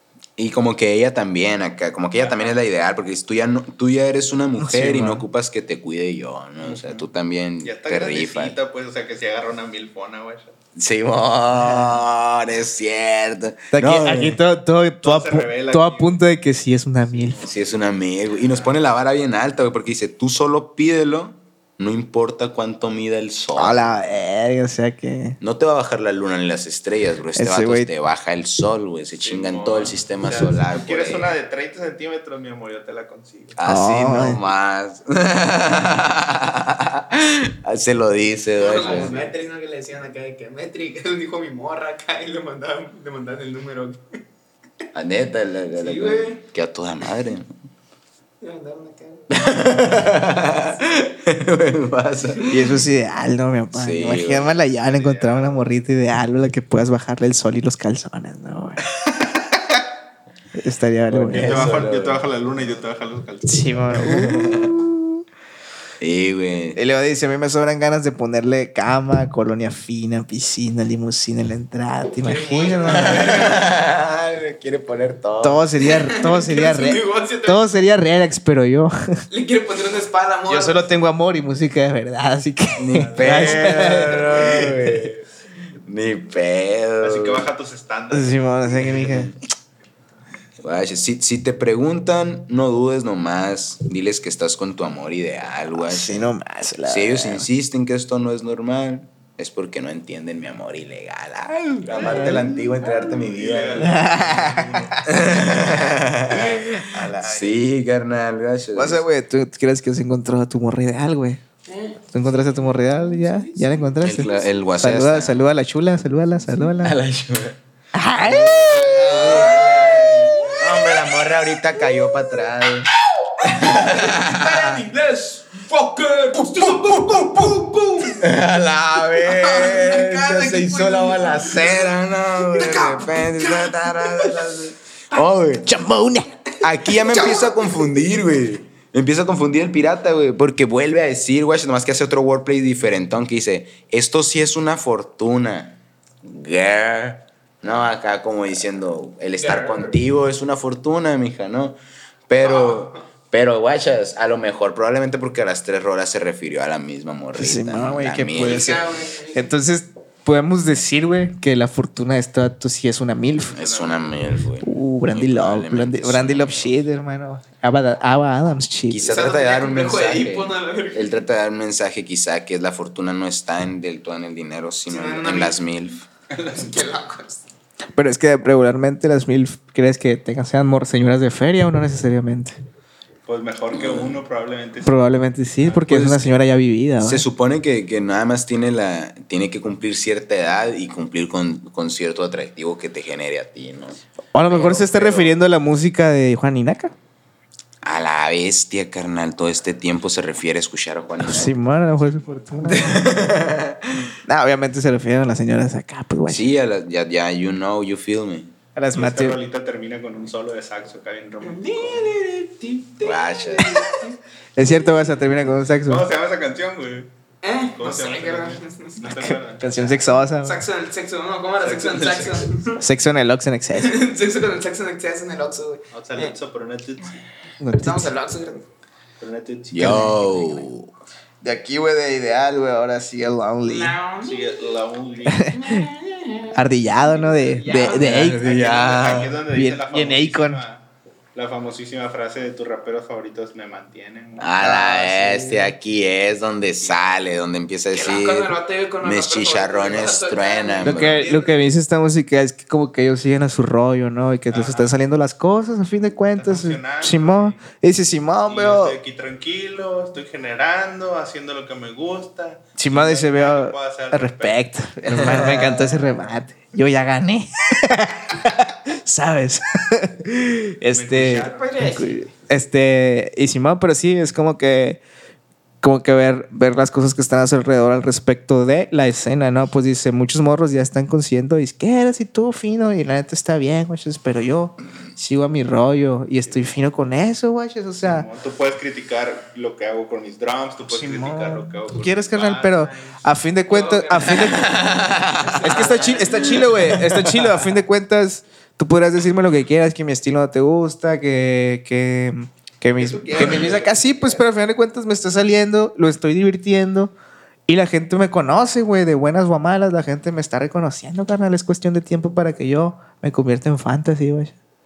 Y como que ella también acá, como que ella también es la ideal, porque dices, tú ya, no, tú ya eres una mujer Sí, y no man. ocupas que te cuide yo, ¿no? O sea, tú también Ya está te rifas. grandecita, pues, o sea, que se agarra una milfona, güey. Simón, es cierto. Aquí, No, eh. aquí güey. todo, todo, todo a, se pu- revela todo aquí. a punto de que sí es una milf. Sí, es un amigo. Y nos pone la vara bien alta, güey, porque dice, tú solo pídelo No importa cuánto mida el sol. A la verga, o sea que. No te va a bajar la luna ni las estrellas, bro. Este Ese vato güey- te baja el sol, güey. Se chingan todo el sistema solar, Si quieres güey. Ah, una de 30 centímetros, mi amor, yo te la consigo. Así Ay. nomás. Se lo dice, Pero güey. Como Metric, ¿no? Que le decían acá de que Metric, él dijo mi morra acá y le mandaban, le mandaban el número. La neta, la, la- la- Sí, güey. que a toda madre. Le mandaban acá. Me pasa. Y eso es ideal, ¿no, mi papá? Sí, Imagínate la llana, encontrar una morrita ideal a la que puedas bajarle el sol y los calzones, ¿no, güey? Estaría algo Yo te, Eso, bajo, la yo te verdad. bajo la luna y yo te bajo los calzones. Sí, mano. Uh. Sí, güey. Y luego dice, a mí me sobran ganas de ponerle cama, colonia fina, piscina, limusina en la entrada. ¿Te imaginas? mano? Me quiere poner todo. todo sería, todo sería Es un re- negocio, te- Todo sería relax, pero yo... Le quiere poner una espada al amor. Yo solo tengo amor y música de verdad, así que... Pedo, güey. Ni pedo. Así que güey. baja tus estándares. Sí, mano, o sea que, mija, Guache, si, si te preguntan, no dudes nomás. Diles que estás con tu amor ideal, güey. Así nomás. la Si ellos verdad. insisten que esto no es normal, es porque no entienden mi amor ilegal. Ay, amarte la antigua, entregarte mi vida. sí, carnal, guache. O sea, güey, ¿tú crees que has encontrado a tu morra ideal, güey? Eh, ¿Tú encontraste a tu morra ideal? ¿Ya? ¿Ya la encontraste? El- el WhatsApp Saluda, está. saluda a la chula, salúdala, A salúdala. la chula. ¡Ay! No, hombre, la morra ahorita cayó para atrás. para en inglés. Fucker. Pum, pum, pum, pum, pum, pum. A la Me encanta vez. que Se hizo la balacera, ¿no? güey, De repente. ta, ta, ta, ta, ta. Oh, güey. ¡Chambona! Aquí ya me empiezo a confundir, güey. Me empiezo a confundir el pirata, güey. Porque vuelve a decir, güey, nomás que hace otro wordplay diferentón que dice, esto sí es una fortuna. Girl. No, acá como diciendo, el estar Girl. contigo es una fortuna, mija, ¿no? Pero, pero, guachas, a lo mejor, probablemente porque a las tres rolas se refirió a la misma morrita. Sí, no, ¿no? güey, La que misma. puede ser. Ya, güey. Entonces, podemos decir, güey, que la fortuna de este vato sí es una MILF. Es una mierda, güey. Uh, Brandy Muy Love, probablemente Brandy, sí. Brandy Love shit, hermano. Abba, Abba Adams shit. Quizá Quizá no trata de tenía dar un complejo de mensaje. Edipo, ¿no? A la verga. Él trata de dar un mensaje, quizá, que es la fortuna no está en del todo en el dinero, sino Sino en en, una en mil. las mil. Qué locos. Pero es que regularmente las MILF, ¿crees que tengan, sean mor- señoras de feria o no necesariamente? Pues mejor que uno, probablemente. sí. Probablemente sí, porque Pues es una es que señora ya vivida. Se ¿va? supone que, que nada más tiene, la, tiene que cumplir cierta edad y cumplir con, con cierto atractivo que te genere a ti, ¿no? O a lo mejor Pero- se está pero- refiriendo a la música de Juan Inaca. A la bestia, carnal. Todo este tiempo se refiere a escuchar a Ah, Juan. Ignacio. Simón, Pues a lo mejor es su fortuna. no, obviamente se refieren a las señoras acá, pues güey. Sí, a la- ya, ya, you know, you feel me. A las Y Esta mate. rolita termina con un solo de saxo acá bien romántico. Guacha. Es cierto, vas a terminar con un saxo. ¿Cómo se llama esa canción, güey? Eh, ¿Cómo no se llama sé, esa carnal. canción? No te acuerdas. Canción sexosa. güey. Saxo en el sexo, no, ¿cómo era? Sexo en el Sexo en el saxo. Sexo en el Ox en exceso. Sexo con el sexo en el sexo en el Oxxo, güey. Vamos al Eh, Oxxo por una tutsi. No te- Estamos al Oxxo, carnal. Por una tutsi. Yo. De aquí, güey, de ideal, güey, ahora sí el lonely. No. Sí, la only. Ardillado, ¿no? De, de, de Ardillado. Ake. Ya. Aquí es donde Bien- dice la bien famosísima, la famosísima frase de tus raperos favoritos me mantienen. güey. A la Ah, sí. bestia, aquí es donde sale, donde empieza a Qué loco, decir. me lo ateo con los Mis otros chicharrones favoritos. truenan. Lo que, lo que me dice esta música es que como que ellos siguen a su rollo, ¿no? Y que les Ajá. están saliendo las cosas, a fin de cuentas. Están funcionando, Simón. Y dice, Simón, Y yo veo... estoy aquí tranquilo, estoy generando, haciendo lo que me gusta. Simón dice, veo... puedo hacer al Al respecto. Hermano, me encantó ese remate. Yo ya gané. ¿Sabes? este... Este... Y Simón, pero sí, es como que... Como que ver, ver las cosas que están a su alrededor al respecto de la escena, ¿no? Pues dice, muchos morros ya están consciendo disqueras y todo fino y la neta está bien, guaches, pero yo sigo a mi rollo y estoy fino con eso, guaches, o sea... Simón, tú puedes criticar lo que hago con mis drums, tú puedes criticar lo que hago Tú con quieres, mis carnal, bandas. pero a fin de cuentas, a fin de- Es que está chido, está chilo, güey. Está chilo. A fin de cuentas, tú podrás decirme lo que quieras, que mi estilo no te gusta, que. que que mis, tú que quieras. mis acá sí, pues, pero al final de cuentas me está saliendo, lo estoy divirtiendo y la gente me conoce, güey, de buenas o a malas, la gente me está reconociendo, carnal, es cuestión de tiempo para que yo me convierta en fantasy, güey.